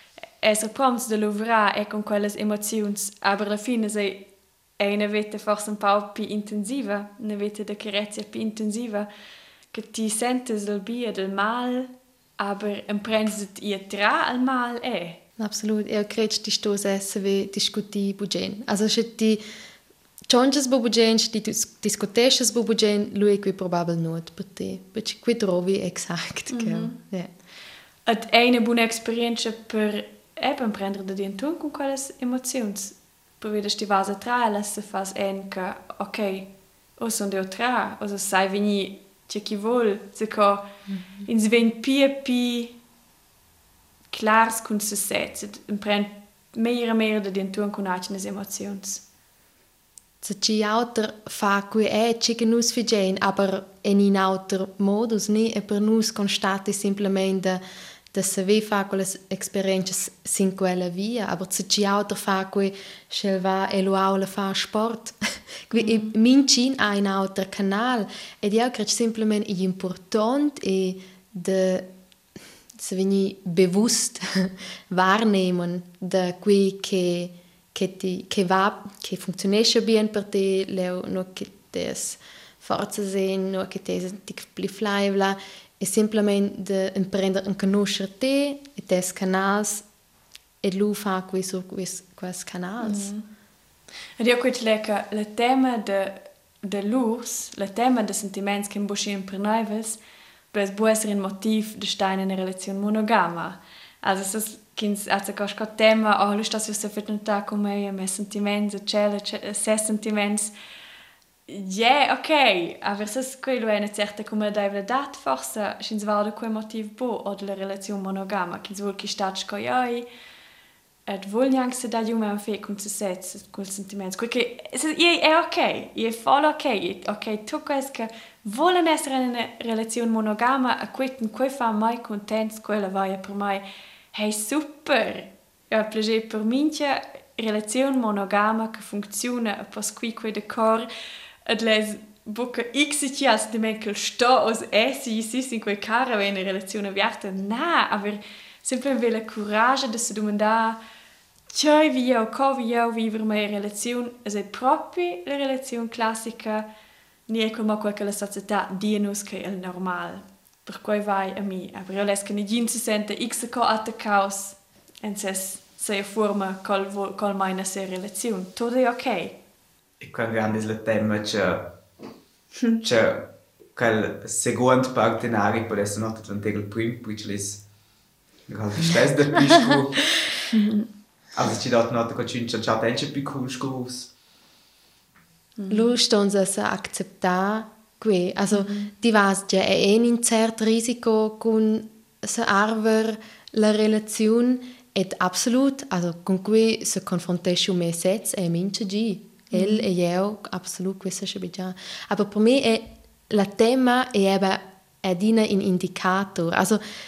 essere proms de lovra e con quelle emozioni, aber alla fine sei è una vita forse un po' più intensiva, una vita di carezza più intensiva che ti senti il del mal, aber imprensit ihr tra al mal è. Absolut. Ja, kreč ti što se sve diskuti buđen. Also še ti čončes bo buđen, še ti diskotešes bo buđen, lui qui probabel not per te. Pač qui trovi exact. Mm -hmm. ja. Et ene bune experientia per eben prender da dien tun con quales emozions. Provedes ti vasa tra e lasse fas en ca, ok, o son deo tra, o so sai vini ce chi vol, se co, mm -hmm. in sven pie pie clars kun se set, prend mehr e mehr da din tun con acne emozions. Se ci auter fa qui è ci che nus fi gen, aber in in auter modus ni e per nus constate simplemente da se ve fa quelle esperienze sin quella via, aber se ci auter fa qui schel va e lo aula fa sport. Qui mm. mincin ha un altro canal ed io credo semplicemente è importante e de se veni bewusst wahrnehmen da qui che che ti che va che funzionisce bien per te leo no che des forza sen no che te ti pli flyvla e semplicemente de imprendere un conoscere te e des canals e lu fa qui su quis quis canals mm. Ed io quit leca la tema de de lurs, la tema de sentiments che imbuschen per pues può essere un motiv de stein in relazione monogama. Also es kins also kosch ko tema oh lust das so fit nota come me sentiments, cele se sentiments. Ja, yeah, ok, aber ist quello è una certa come da dat forse, schins war da quel motiv bo od la relazione monogama, kins vuol chi stat co joi et vogliang se da jume an fe cum se set col sentiments. Quel è, è ok è voll ok ok tu quest che volen essere in una relazione monogama a quel quel fa mai content quella vai per mai. Hey super. Ja piace per minchia. Relazione monogama che funziona pas qui quel de cor et les buca x ci as de menkel sto os essi si in quel cara in relazione aperta. Na aber sempre vela courage de se domandare Tjoj vi eu co vi eu vivere mai relazione? È proprio la relazione classica ni è come quella che la società dinos che è normal per quei vai a mi. Aber io les che ne gin si sente x co attaccaus en ses se forma col col mai na se relazione. Tutto è ok. E qua grande il tema c'è c'è quel secondo partenario può essere noto durante il primo perché è gerade stess der pisco also ci dort noto che ci c'è già tante piccole scus Lu ston se se acceptar que also di vas ja è un incert risiko con se arver la relazione et absolut. Also con cui se confrontesce me sets e mince gi el e io absolut questo che già aber per me è la tema è eba è dina in indicator. Also